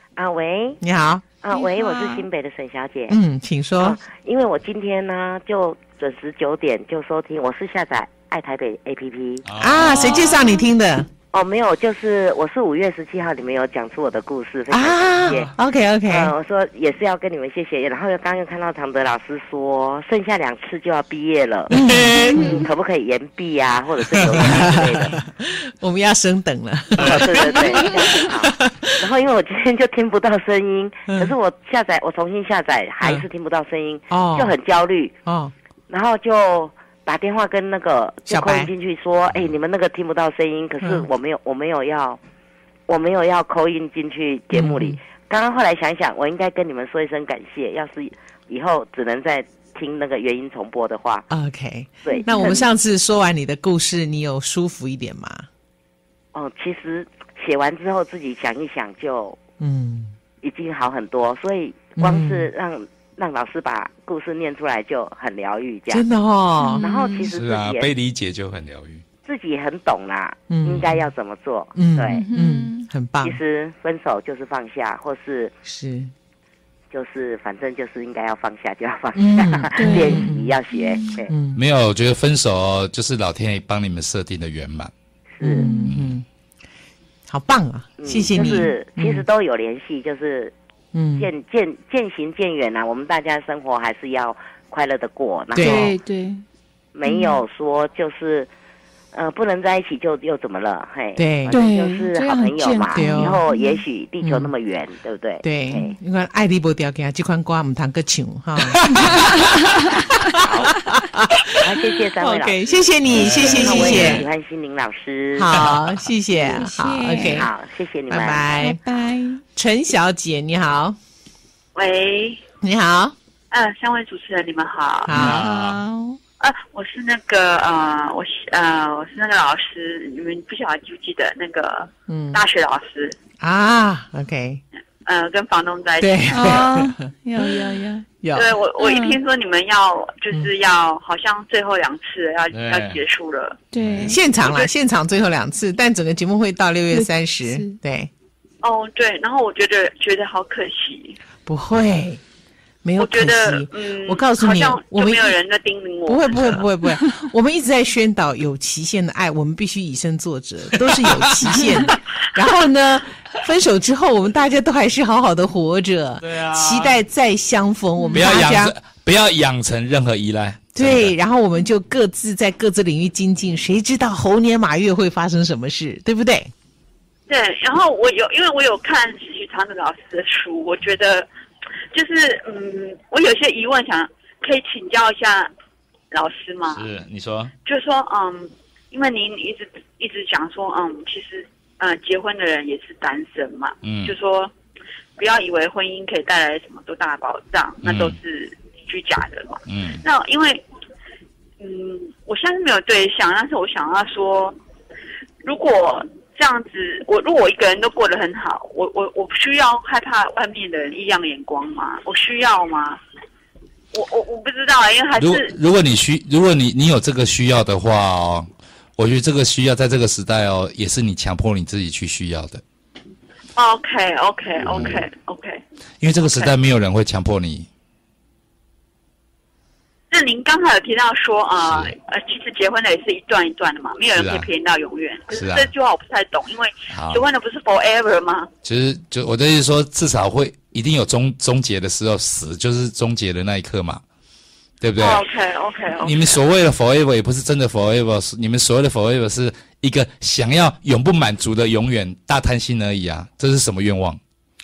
啊 喂你好，啊喂，我是新北的沈小姐。嗯，请说啊。，因为我今天呢就准时九点就收听，我是下载爱台北 APP。啊，谁介绍你听的哦，没有，就是我是五月十七号，你们有讲出我的故事，非常啊感谢。 ？OK OK，嗯，我说也是要跟你们谢谢，然后又刚刚又看到常德老师说，剩下两次就要毕业了，嗯，可不可以延毕啊， 或者是留下之类的？我们要升等了。哦对对对，这样 子好。然后因为我今天就听不到声音，嗯可是我下载，我重新下载还是听不到声音，哦就很焦虑，哦，然后就打电话跟那个就小白 call in 进去说，哎，你们那个听不到声音，可是嗯我没有，我没有要，我没有要 call in 进去节目里。嗯刚刚后来想一想，我应该跟你们说一声感谢，要是以后只能再听那个原音重播的话， OK，对。那我们趁上次说完你的故事，你有舒服一点吗？哦，其实写完之后自己想一想就嗯，已经好很多，所以光是让、让老师把故事念出来就很疗愈，这样真。的哦，然后其实是自啊己，也、被理解就很疗愈。自己也很懂啦，嗯应该要怎么做。嗯，对，嗯，很棒其，实分手就是放下，或是是，就是反正就是应该要放下就要放下， 嗯对练习要学，对，嗯没有，我觉得分手哦就是老天爷帮你们设定的圆满。是。嗯嗯，好棒啊，嗯谢谢你就，是其实都有联系，就是嗯，渐渐渐行渐远啊。我们大家生活还是要快乐的过，然后对对，没有说就是，呃，不能在一起就又怎么了？嘿，对反正对就是这好样朋友很嘛。健康以后也许地球那么远，对不对？对嘿，你看爱丽不掉给他这款瓜，我们谈个球哈。好，谢谢三位老 OK，师，嗯谢谢你，谢谢那谢我也喜谢，欢心灵老师。，好，谢谢，好，OK，好，谢谢你拜们，。拜拜。拜。陈小姐，你好，喂，你好，呃，三位主持人，你们好。嗯好，好，呃，我是那个呃，我是呃，我是那个老师，你们不晓得记不记得那个嗯大学老师？啊，OK，呃，跟房东在一起。对， 啊哦，有有有，有对我，我一嗯听说你们要就是要，好像最后两次要对要结束了。对，现场啦，现场最后两次，但整个节目会到六月三十是。对，哦，对，然后我觉得觉得好可惜，不会，没有我可觉得惜。嗯，我告诉好你像我就们没有一人在叮咛我，不会，不会，不 会，不会。我们一直在宣导有期限的爱，我们必须以身作则，都是有期限 的。然后呢，分手之后，我们大家都还是好好的活着，对啊期待再相逢。我不们要大养家成，不要养成任何依赖。对，真的，然后我们就各自在各自领域精进，谁知道猴年马月会发生什么事，对不对？对，然后我有，因为我有看许长的老师的书，我觉得就是嗯，我有些疑问想可以请教一下老师吗？是你说，就是说嗯，因为您一直一直讲说嗯，其实呃，结婚的人也是单身嘛，嗯就说不要以为婚姻可以带来什么多大的保障，那都嗯是虚假的嘛。嗯那因为，嗯，我现在是没有对象，但是我想要说，如果这样子，我如果我一个人都过得很好，我我我需要害怕外面的人异样眼光吗？我需要吗？我我我不知道，因为还如是如果你需，如果你你有这个需要的话哦，我觉得这个需要在这个时代哦，也是你强迫你自己去需要的， OK OK OK OK。因为这个时代没有人会强迫你。那您刚才有提到说啊是呃，其实结婚的也是一段一段的嘛，没有人是啊可以陪你到永远。可是是啊这句话我不太懂，因为好结，婚的不是 forever 吗？其实就我的意思说，至少会一定有终终结的时候，死就是终结的那一刻嘛，对不对？ OK OK 你 OK 们所谓的 forever 也不是真的 forever，是你们所谓的 forever 是一个想要永不满足的永远大贪心而已啊！这是什么愿望？